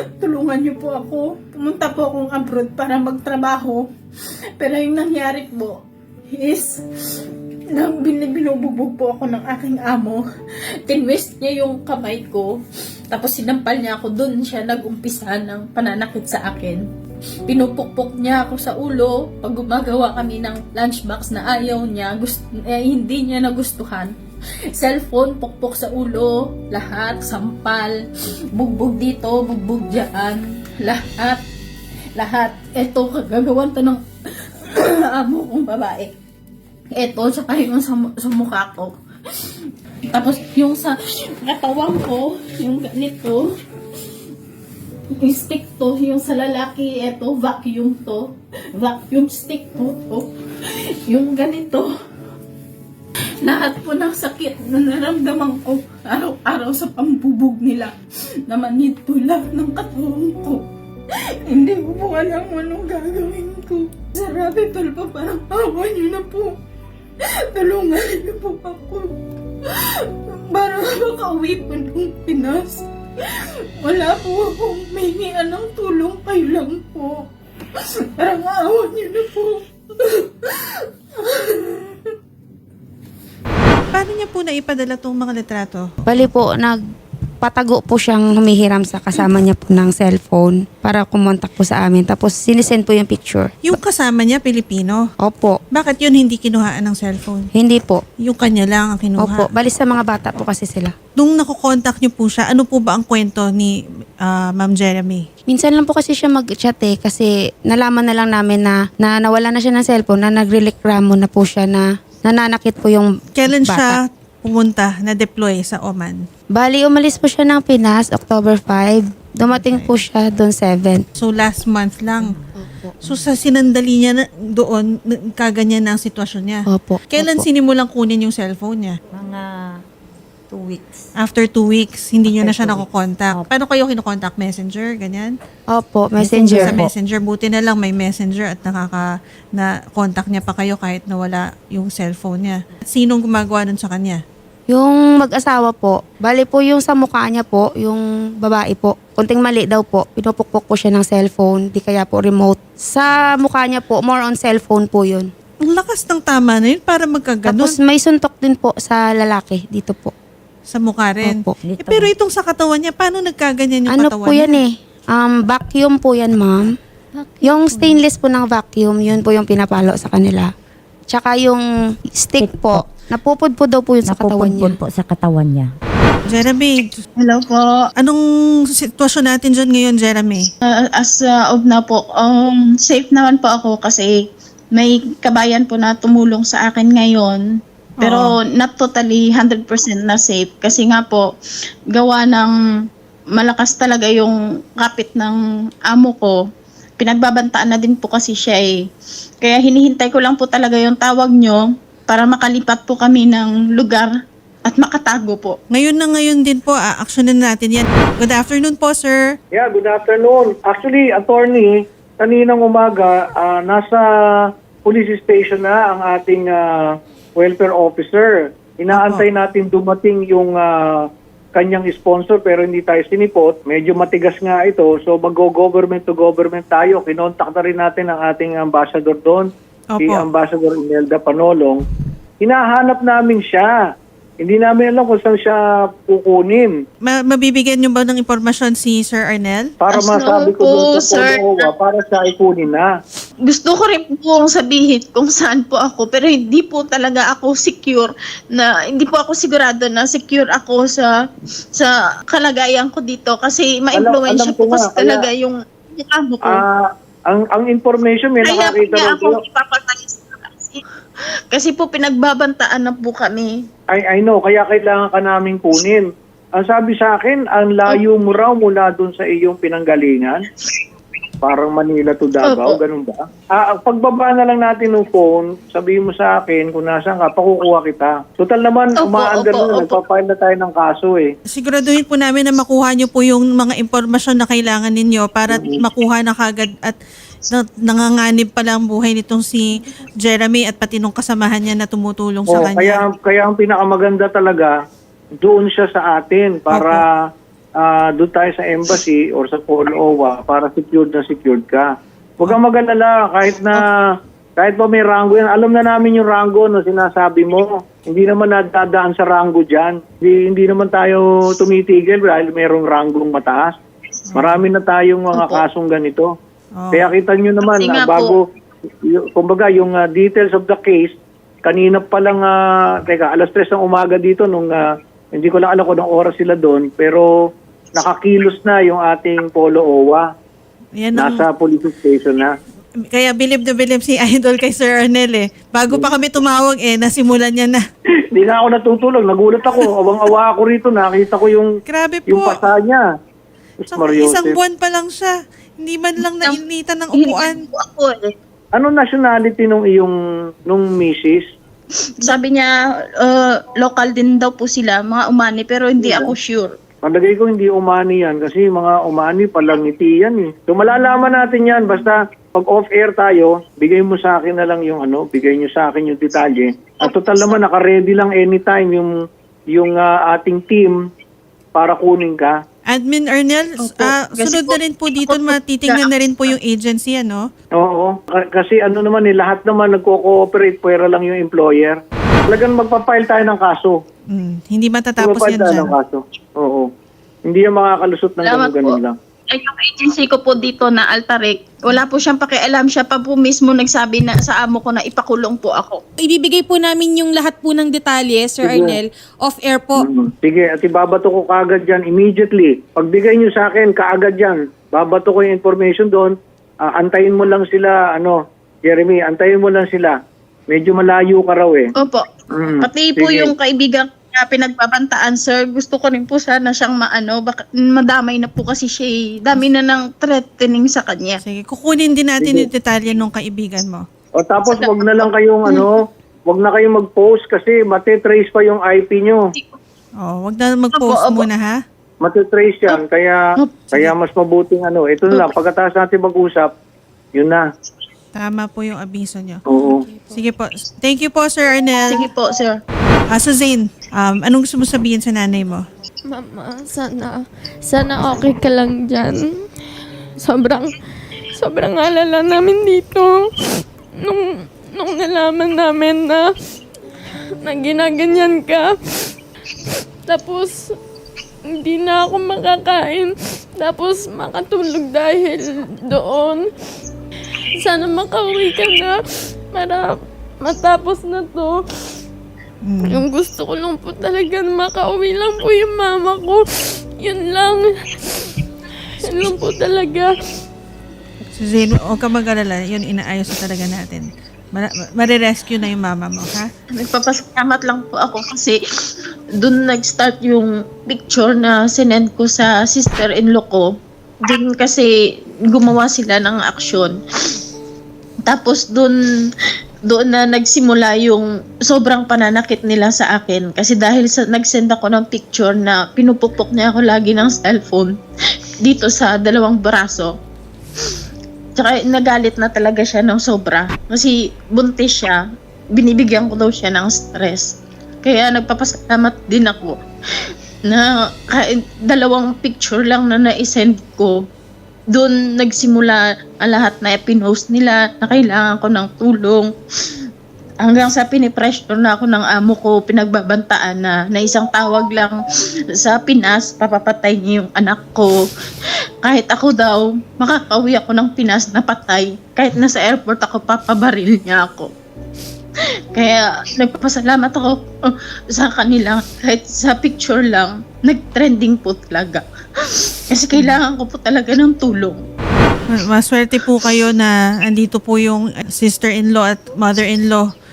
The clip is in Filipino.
Tulungan niyo po ako. Pumunta po akong abroad para magtrabaho. Pero yung nangyari po is nang bin- binububog po ako ng aking amo. Tinwist niya yung kamay ko. Tapos sinampal niya ako. Doon siya nag-umpisa ng pananakit sa akin. Pinupukpok niya ako sa ulo pag gumagawa kami ng lunchbox na ayaw niya, gust eh, hindi niya nagustuhan. Cellphone, pukpok sa ulo, lahat, sampal, bugbog dito, bugbog dyan, lahat, lahat. Ito, kagagawan to ng amo kong babae. Ito, tsaka yung sa, sa mukha ko. Tapos yung sa katawan ko, yung ganito, yung stick to, yung sa lalaki, eto, vacuum to. Vacuum stick to, to. Yung ganito. Lahat po ng sakit na naramdaman ko araw-araw sa pambubog nila. Namanid po lahat ng katawan ko. Hindi ko po alam anong gagawin ko. Sarabi tulpa, parang awa niyo na po. Tulungan niyo po ako. Para makauwi po ng Pinas. Wala po akong mahingian ng tulong kayo lang po. Parang awa niyo na po. Paano niya po naipadala tong mga litrato? Bali po, nagpatago po siyang humihiram sa kasama niya po ng cellphone para kumontak po sa amin. Tapos sinisend po yung picture. Yung kasama niya, Pilipino. Opo. Bakit yun hindi kinuhaan ng cellphone? Hindi po. Yung kanya lang ang kinuha. Opo. Bali sa mga bata po kasi sila. Nung nakokontakt niyo po siya, ano po ba ang kwento ni ah, Ma'am Jeremy? Minsan lang po kasi siya mag-chat eh kasi nalaman na lang namin na, na nawala na siya ng cellphone na nagreklamo na po siya na nananakit po yung Kailan bata. siya pumunta na deploy sa Oman? Bali, umalis po siya ng Pinas, October 5. Dumating po siya doon 7. So last month lang. So sa sinandali niya na, doon, kaganyan na ang sitwasyon niya. Opo. Kailan Opo. sinimulang kunin yung cellphone niya? Mga two weeks. After two weeks, hindi niyo na siya two weeks. nakokontak. Opo. Paano kayo kinokontak? Messenger? Ganyan? Opo, Sa messenger. messenger, buti na lang may messenger at nakaka na contact niya pa kayo kahit nawala yung cellphone niya. Sinong gumagawa nun sa kanya? Yung mag-asawa po, bali po yung sa mukha niya po, yung babae po, kunting mali daw po, pinupukpok po siya ng cellphone, di kaya po remote. Sa mukha niya po, more on cellphone po yun. Ang lakas ng tama na yun para magkaganon Tapos may suntok din po sa lalaki dito po. Sa mukha rin. Opo. Eh, pero itong sa katawan niya, paano nagkaganyan yung Ano katawan po yan niya? eh? Um, vacuum po yan, ma'am. Yung stainless po ng vacuum, yun po yung pinapalo sa kanila. Tsaka yung stick po, napupod po daw po yun sa katawan niya. Napupudpud po sa katawan niya. Jeremy, Hello po. anong sitwasyon natin dyan ngayon, Jeremy? Uh, as uh, of na po, um, safe naman po ako kasi may kabayan po na tumulong sa akin ngayon. Pero not totally 100% na safe kasi nga po gawa ng malakas talaga yung kapit ng amo ko. Pinagbabantaan na din po kasi siya eh. Kaya hinihintay ko lang po talaga yung tawag nyo para makalipat po kami ng lugar at makatago po. Ngayon na ngayon din po, a-actionin natin yan. Good afternoon po, sir. Yeah, good afternoon. Actually, attorney, kaninang umaga, ah, nasa police station na ang ating ah, welfare officer. Inaantay natin dumating yung ah, kanyang sponsor pero hindi tayo sinipot. Medyo matigas nga ito. So mag-government to government tayo. Kinontak na rin natin ang ating ambassador doon, si Opo. Ambassador Imelda Panolong. Hinahanap namin siya. Hindi namin alam kung saan siya kukunin. Ma- mabibigyan niyo ba ng impormasyon si Sir Arnel? Para As masabi ko po, doon sa sir. Para siya ikunin na. gusto ko rin po sabihin kung saan po ako pero hindi po talaga ako secure na hindi po ako sigurado na secure ako sa sa kalagayan ko dito kasi ma-influensya alam ko po kasi nga, kaya- talaga yung yung amo ko. Ah, ang ang information may Kaya po nakakita niya rin ako ipapatay sa kasi, kasi po pinagbabantaan na po kami. I, I know, kaya kailangan ka naming kunin. Ang sabi sa akin, ang layo mo raw mula doon sa iyong pinanggalingan. Parang Manila to Davao, Opo. ganun ba? Ah, ang pagbaba na lang natin ng phone, sabihin mo sa akin kung nasaan ka, pakukuha kita. Total naman, Opo, umaandar opo, na, opo. nagpapile na tayo ng kaso eh. Siguraduhin po namin na makuha niyo po yung mga impormasyon na kailangan ninyo para makuha na kagad at na, nanganganib pala ang buhay nitong si Jeremy at pati nung kasamahan niya na tumutulong sa Oh, kanya. kaya, kaya ang pinakamaganda talaga, doon siya sa atin para ah, doon tayo sa embassy or sa Polo OWA para secured na secured ka. Huwag kang mag-alala kahit na kahit pa may rango yan. Alam na namin yung rango na sinasabi mo. Hindi naman nadadaan sa rango dyan. Hindi, hindi naman tayo tumitigil dahil mayroong ranggong mataas. Marami na tayong mga kasong ganito. Oh. Kaya kita nyo naman, Kasi nga bago, y- kumbaga yung ah, details of the case, kanina pa lang, ah, teka, alas 3 ng umaga dito, nung, ah, hindi ko lang alam kung anong oras sila doon, pero nakakilos na yung ating Polo OWA. Yan ang- Nasa police station na. kaya bilib na bilib si Idol kay Sir Arnel eh. Bago pa kami tumawag eh, nasimulan niya na. Hindi na ako natutulog, nagulat ako, awang-awa ako rito, nakita ko yung, Grabe yung po. pasa niya. Diyos Sa Mario isang buwan pa lang siya. Hindi man lang nainitan ng upuan. Ako eh. Ano nationality nung iyong, nung misis? Sabi niya, uh, local din daw po sila, mga umani, pero hindi ako sure. Palagay ko hindi umani yan kasi mga umani palang ngiti yan eh. So malalaman natin yan basta pag off-air tayo, bigay mo sa akin na lang yung ano, bigay niyo sa akin yung detalye. At total naman naka-ready lang anytime yung yung ah, ating team para kunin ka. Admin Arnel, Opo. Kasi sunod po, na rin po dito, matitingnan na rin po yung agency, ano? Oo. K- Kasi ano naman eh, lahat naman nagko-cooperate, pwera lang yung employer. Talagang magpa-file tayo ng kaso. Mm, hindi matatapos Magpa-file yan tayo dyan. ng kaso. Oo. Hindi yan makakalusot ng Salamat ganun-ganun po. lang. Ay, yung agency ko po dito na Altarec, wala po siyang pakialam. Siya pa po mismo nagsabi na sa amo ko na ipakulong po ako. Ibibigay po namin yung lahat po ng detalye, Sir Sige. Arnel, off-air po. Mm. Sige, at ibabato ko kaagad dyan immediately. Pagbigay nyo sa akin, kaagad dyan. Babato ko yung information doon. Ah, antayin mo lang sila, ano, Jeremy, antayin mo lang sila. Medyo malayo ka raw eh. Opo. Mm, Pati po sige. yung kaibigan na pinagbabantaan, sir, gusto ko rin po sana siyang maano, baka, madamay na po kasi siya eh. Dami na ng threatening sa kanya. Sige, kukunin din natin Sige. yung detalye nung kaibigan mo. O tapos wag na lang kayong ano, wag na kayong mag-post kasi matitrace pa yung IP nyo. Oh, wag na mag-post Opo, opo. muna ha. Matitrace yan. Kaya, kaya mas mabuting ano. Ito na lang, pagkatapos natin mag-usap, yun na. Tama po yung abiso nyo. Oo. Sige po. Thank you po, Sir Arnel. Sige po, sir. Ah, so Zane, um, anong gusto mo sabihin sa nanay mo? Mama, sana, sana okay ka lang dyan. Sobrang, sobrang alala namin dito. Nung, nung nalaman namin na, na ginaganyan ka. Tapos, hindi na ako makakain. Tapos, makatulog dahil doon. Sana makauwi ka na para matapos na to. Yung gusto ko lang po talaga na makauwi lang po yung mama ko. Yun lang. Yun lang po talaga. So Zane, huwag ka mag-alala. Yun, inaayos na talaga natin. Ma- Marirescue na yung mama mo, ha? Nagpapasalamat lang po ako kasi doon nag-start yung picture na sinend ko sa sister-in-law ko. Doon kasi gumawa sila ng aksyon. Tapos doon doon na nagsimula yung sobrang pananakit nila sa akin kasi dahil sa nagsend ako ng picture na pinupukpok niya ako lagi ng cellphone dito sa dalawang braso. Tsaka nagalit na talaga siya ng sobra. Kasi buntis siya, binibigyan ko daw siya ng stress. Kaya nagpapasalamat din ako na dalawang picture lang na na-send ko, doon nagsimula ang lahat na pinost nila na kailangan ko ng tulong. Hanggang sa pinipressure na ako ng amo ko, pinagbabantaan na, na isang tawag lang sa Pinas, papapatay niya yung anak ko. Kahit ako daw, makakauwi ako ng Pinas na patay. Kahit nasa airport ako, papabaril niya ako. Kaya nagpapasalamat ako sa kanila. Kahit sa picture lang, nag-trending po talaga. Kasi kailangan ko po talaga ng tulong. Ma- Maswerte po kayo na andito po yung sister-in-law at mother-in-law